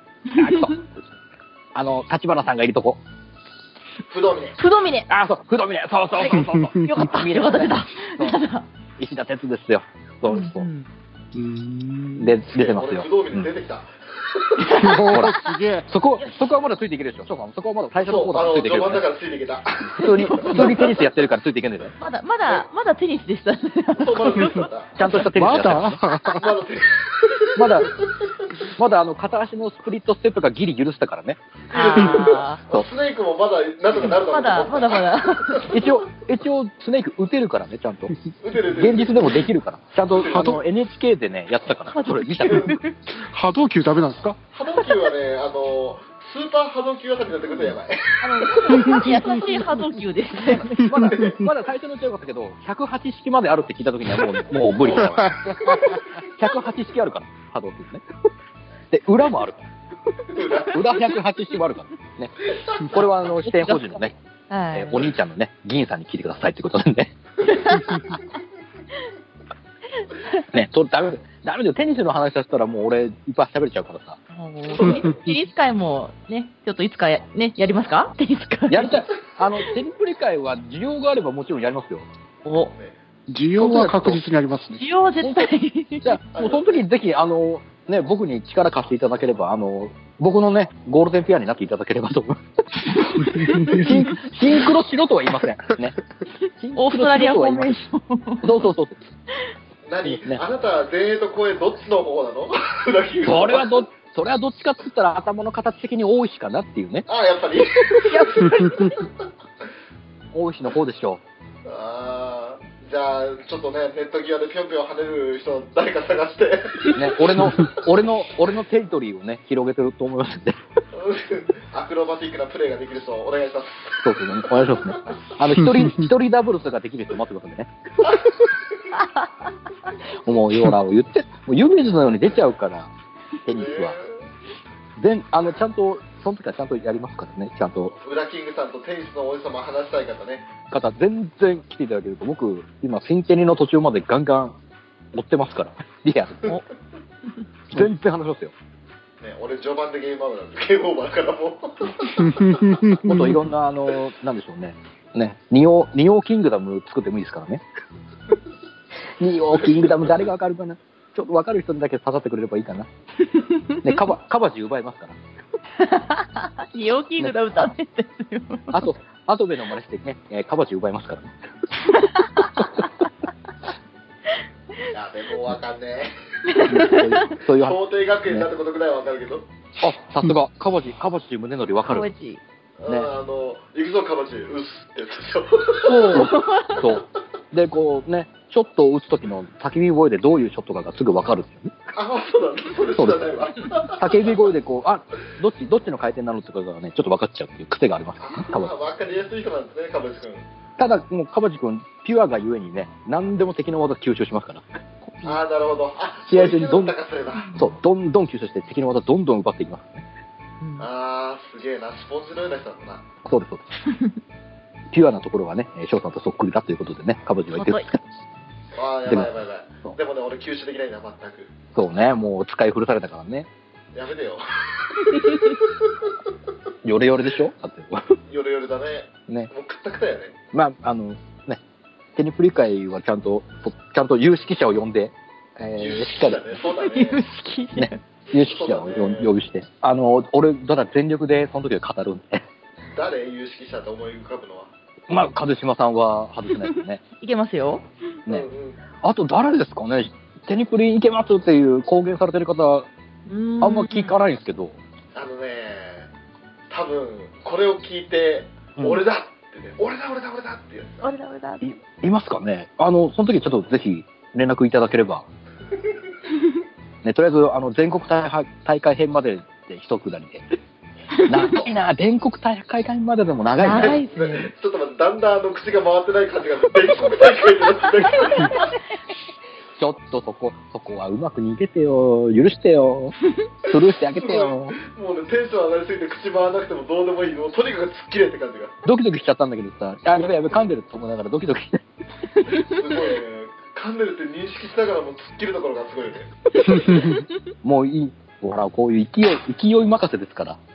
あ、くそ。あの、立花さんがいるとこ。不動峰不動峰。あ、そう、不動峰。そうそうそうそうそう。よかった。見よれかまっしたねた出た。出た。石田哲ですよ。そうそう。んうーん。で、出てますよ俺。不動峰うん出てきた、ほら、すげえ。そこ、そこはまだついていけるでしょ。翔さんそこはまだ最初のそ方うだあからつのいていけ序るよ盤ね、だからついていけた 普通に、普通にテニスやってるからついていけんだよね。まだまだまだテニスでしたね。そうまだ出て きたちゃんとしたテニスやまってる、ね。だまだ出てきまだ、まだあの、片足のスプリットステップがギリ許したからね。 あたスネークもまだなんとかなるーかまなだと思まっただまだ。一応、一応、スネーク打てるからね、ちゃんと。打てる打てる現実でもできるから。ちゃんと、あの、NHK でね、やってたから。それ 見たから。波動球ダメなんですか波動球は ね、あの、スーパー波動球あたりになってくるとやばい。あの優しい波動球でしたよね。まだ、まだ最初のうちはよかったけど、108式まであるって聞いた時にはもう、もう 無理だわ。108式あるから、波動球ね。で、裏もあるから。裏108式もあるから。ね。これはあ の、視点保持のね、はえいー。お兄ちゃんのね、銀さんに聞いてくださいってことで ね。ね、とダメだよ。ダメだよ。テニスの話させたらもう俺、いっぱい喋れちゃうからさ。テニス会もね、ちょっといつかや,、ね、やりますかテニス会。やりたい。あの、テニプリ会は需要があればもちろんやりますよ。お需要は確実にありますね。需要は絶対。 じゃあ、もうその時にぜひ、あの、ね、僕に力貸していただければ、あの、僕のね、ゴールデンペアになっていただければと思います。 シンシンクロしろとは言いません。ね。シンオークスロトラしリろアとフはォー言いませんメーション。そうそうそう。何、ねあなたは前衛と後衛どっちの方なの 裏切りそれはど、それはどっちかっつったら頭の形的に大石かなっていう ね。ああ、やっぱり。 大石の方でしょああ、じゃあ、ちょっとね、ネット際でぴょんぴょん跳ねる人、誰か探して。う。ね、俺の、俺の、俺のテリトリーをね、広げてると思いますんで。 アクロバティックなプレーができる人、お願いします。そうですね。お願いしますね。あの、一人、一人ダブルスができる人待ってますんでね。 もう、ヨーラを言って、もう湯水のように出ちゃうから、テニスは。全、あの、ちゃんと、その時はちゃんとやりますからね、ちゃんと。えー裏キングさんとテニスの王子様話したい方ね。方、全然来ていただけると、僕、今、新テニの途中までガンガン持ってますから、リアル。お全然話しますよ。ね、俺、序盤でゲームオーバーなんで、ゲームオーバー からもう。もっといろんな、あの、なんでしょうね。ね、ニオ、ニオキングダム作ってもいいですから ね。ニオキングダム誰がわかるかなちょっとわかる人にだけ刺さってくれればいいかな。ね、カバ、カバジ奪いますから。ニオキングダムダメですよ。あと、アトベの真似してね、えーカバジ奪いますからね。いや、でもわかんねそういう、そうえ。いう話。 法廷学園になってことぐらいはわかるけど。あ、さすが、カバジ、カバジ胸のりわかコーる。チうんあの、行くぞ、カバチ、うっすってやつでしょ。そう。そう。で、こうね、ショットを打つ時の叫び声でどういうショットかがすぐわかるんですよね。あ、そうなんだ。それ知らないわ。叫び声でこう、あ、どっち、どっちの回転なのとかがね、ちょっと分かっちゃうっていう癖がありますからね、あカバジ。わかりやすい人なんですね、カブチ君。ただ、もう、かばじくん、ピュアがゆえにね、何でも敵の技吸収しますから。ああ、なるほど。あ、試合中にどどんんだかそれだ。そう、どんどん吸収して敵の技どんどん奪っていきます。ああ、すげえな。スポンジのような人なんだな。そうです、そう です。ピュアなところがね、えー翔さんとそっくりだということでね、かばじは言ってるんですけど。ああ、やでばもいやばいやばそい。うでもね、俺吸収できないんだ、全く。 そうね、もう使い古されたからね。やめてよ。ヨレヨレでしょだって。 よるよるだね。ね。もうくったくたやね。まあ、あの、ね、テニプリ会はちゃんと、そちゃんと有識者を呼んで、えー有し識っか者りだね。そうだ有ね。識者ね、有識者をそうだね呼びして、あの、俺、ただ全力でその時は語るんで、誰有識者と思い浮かぶのは。まあ、一島さんは外せないです ね。いけますよ。ねうんうん。あと誰ですかね、テニプリいけますっていう公言されてる方、あんま聞かないんですけど、あのね、多分これを聞いて、うん俺だってね、俺だ、俺だ、俺だってやつだ。俺だ俺だ。いいますかね、あの、その時ちょっとぜひ連絡いただければ、ね、とりあえずあの全国大会大会編までで一くだりで、 長いな、全国大会編まででも長いな。長いですね。ちょっと待って、だんだんあの口が回ってない感じが、全国大会になってきたけどちょっとそこ、そこはうまく逃げてよ。許して よ。スルーしてあげてよ。もうね、テンション上がりすぎて口回らなくてもどうでもいい、もうとにかく突っ切れって感じが。ドキドキしちゃったんだけどさ、あ、やべやべ、噛んでると思いながらド キドキして。すごいね、噛んでるって認識しながらも突っ切るところがすごいよね。もういい。ほら、こういう勢い、勢い任せですから。